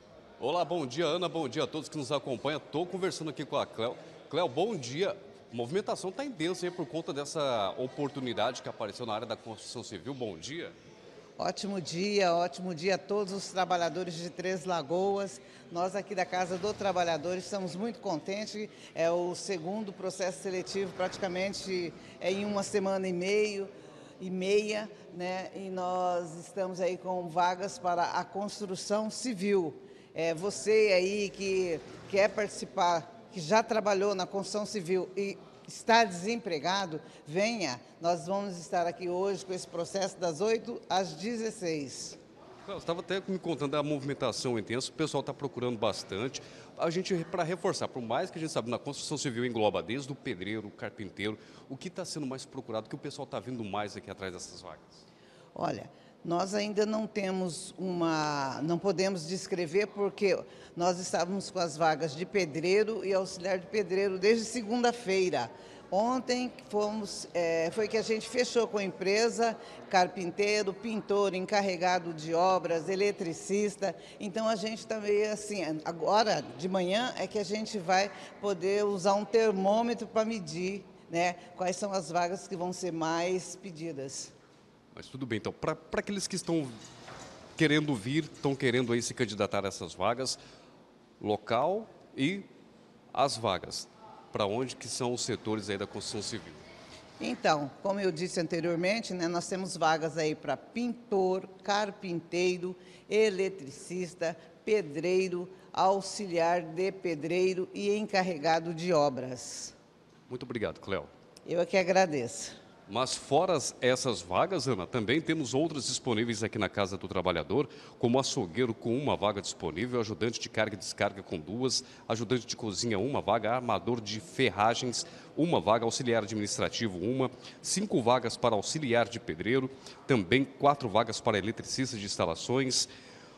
Olá, bom dia, Ana. Bom dia a todos que nos acompanham. Estou conversando aqui com a Cléo. Cléo, bom dia. A movimentação está intensa aí por conta dessa oportunidade que apareceu na área da construção civil. Bom dia. Ótimo dia, ótimo dia a todos os trabalhadores de Três Lagoas. Nós aqui da Casa do Trabalhador estamos muito contentes. É o segundo processo seletivo praticamente é em uma semana e meio e meia, né? E nós estamos aí com vagas para a construção civil. É, você aí que quer participar, que já trabalhou na construção civil e está desempregado, venha. Nós vamos estar aqui hoje com esse processo das 8 às 16. Você estava até me contando da movimentação intensa, o pessoal está procurando bastante. A gente, para reforçar, por mais que a gente sabe, na construção civil engloba desde o pedreiro, o carpinteiro, o que está sendo mais procurado, o que o pessoal está vindo mais aqui atrás dessas vagas? Olha, nós ainda não temos uma, não podemos descrever porque nós estávamos com as vagas de pedreiro e auxiliar de pedreiro desde segunda-feira. Ontem fomos, é, foi que a gente fechou com a empresa, carpinteiro, pintor, encarregado de obras, eletricista. Então a gente também assim, agora de manhã é que a gente vai poder usar um termômetro para medir, né, quais são as vagas que vão ser mais pedidas. Mas tudo bem, então, para aqueles que estão querendo vir, estão querendo aí se candidatar a essas vagas, local e as vagas, para onde que são os setores aí da construção civil? Então, como eu disse anteriormente, né, nós temos vagas aí para pintor, carpinteiro, eletricista, pedreiro, auxiliar de pedreiro e encarregado de obras. Muito obrigado, Cléo. Eu é que agradeço. Mas fora essas vagas, Ana, também temos outras disponíveis aqui na Casa do Trabalhador, como açougueiro com uma vaga disponível, ajudante de carga e descarga com duas, ajudante de cozinha uma vaga, armador de ferragens uma vaga, auxiliar administrativo uma, cinco vagas para auxiliar de pedreiro, também quatro vagas para eletricista de instalações,